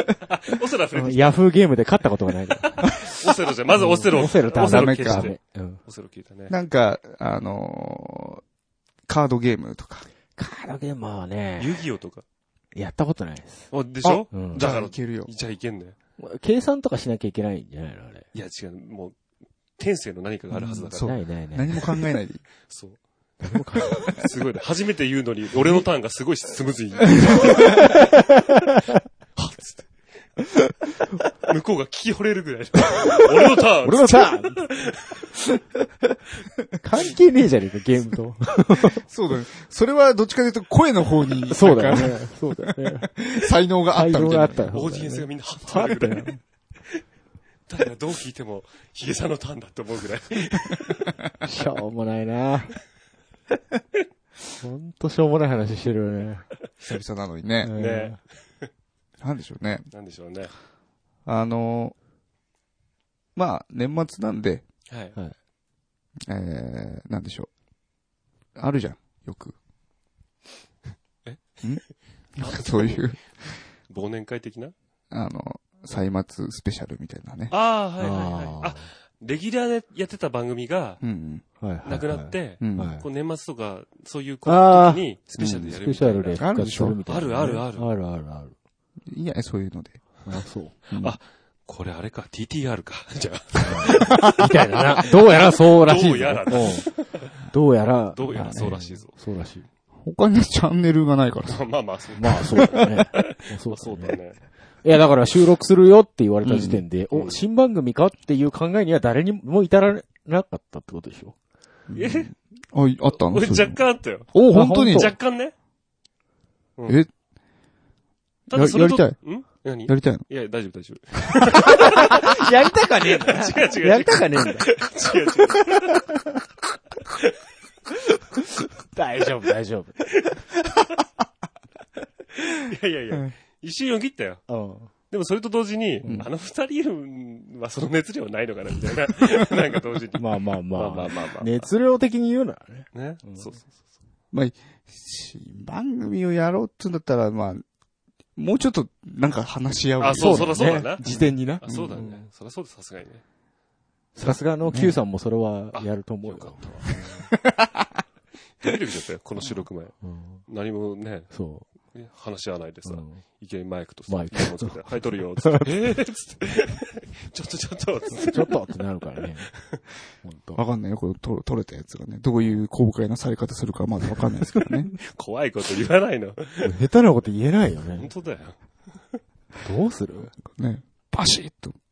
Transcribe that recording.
オセロは触れてきヤフーゲームで勝ったことがないから。た。オセロじゃ、まずオセロ。オセロダメオセロダメ消しかダて。メ。うんオセロ消えたね。なんか、あのーカードゲームとか。カードゲームはね、遊戯王とか。やったことないです。あでしょうんだからいけるよ。じゃあいけんね。計算とかしなきゃいけないんじゃないのあれ。いや、違う。もう、天性の何かがあるはずだからそ。うないないない。何も考えないでいい。そう。すごいね。初めて言う のに、俺のターンがすごいスムーズに。はっつって。向こうが聞き惚れるぐらい。俺のターン 俺のさ、関係ねえじゃねえか、ゲームと。 そうだね。それはどっちかというと声の方 に、そうだよなんかね。そうだよね。才能があったみたいがあなっ。たよオーディエンスがみんなはっあとなっるたぐらい。よ。だからどう聞いても、ヒゲさんのターンだと思うぐらい。 しょうもないな。 ほんとしょうもない話してるよね。久々なのにね。うんねなんでしょうね。 なんでしょうね。あのーまあ、年末なんで、はい。えー、なんでしょう。あるじゃん、よく。えんそういう、忘年会的なあの、歳末スペシャルみたいなね。ああ、はいはいはい。ああレギュラーでやってた番組が、うんはいはいはいなくなって、うん。うん。はいこう年末とか、そういうことに、スペシャルでやスるみペシたいャな。ルで復活するみたいなね。あるあるああるあるある。いいや、そういうので。あ、そう。うんあこれあれか、TTR か。 じゃあ、みたいなな。どうやらそうらしどういぞ。やらんどうやら。どうやらそうらしいぞ。そうらしい。他にチャンネルがないからさ。まあまあ、そうまあ、そうだ ね。そまあそうだ。ね。いや、だから収録するよって言われた時点で、お、新番組かっていう考えには誰にも至らなかったってことでしょ。えあ、いあったの俺そういう若干のあったよ。お、本当にあ本若干ね。うんえ、ただそれと、やんや何いやりたいのや、大丈夫大丈夫。やりたかねえんだ。違う違う違う。 やりたかねえんだ。違う違う。大丈夫、大丈いやいやいや。一瞬よぎったよ。夫。でもそれと同時に、あの二人はその熱量ないのかなみたいな。 なんか同時に。まあまあままああ。まあまあまあ。ね。熱量的に言うならね。そうそうそう。まあ、新番組をやろうって言うんだったら、まあ、もうちょっと、なんか話し合う。あそうそらそうだなね事前になあ、。そうだね。そりゃそうです、さすがにね。さすがの Q さんもそれはやると思うよかよっ。たわ。ドキドキしちゃったよ、この収録前。うん何もね、そ話し合わないでさう。う、んいきなりマイクとさ、マイク持ってはい、撮るよ、つ って。えーつって。ちょっとちょっと、つって。ちょっとってなるから ね。本当。わかんないよ、これ、と取れたやつがね。どういう公開のされ方するかまだわかんないですけどね。怖いこと言わないの。下手なこと言えないよ本ね。当だよ。どうするね。バシッと。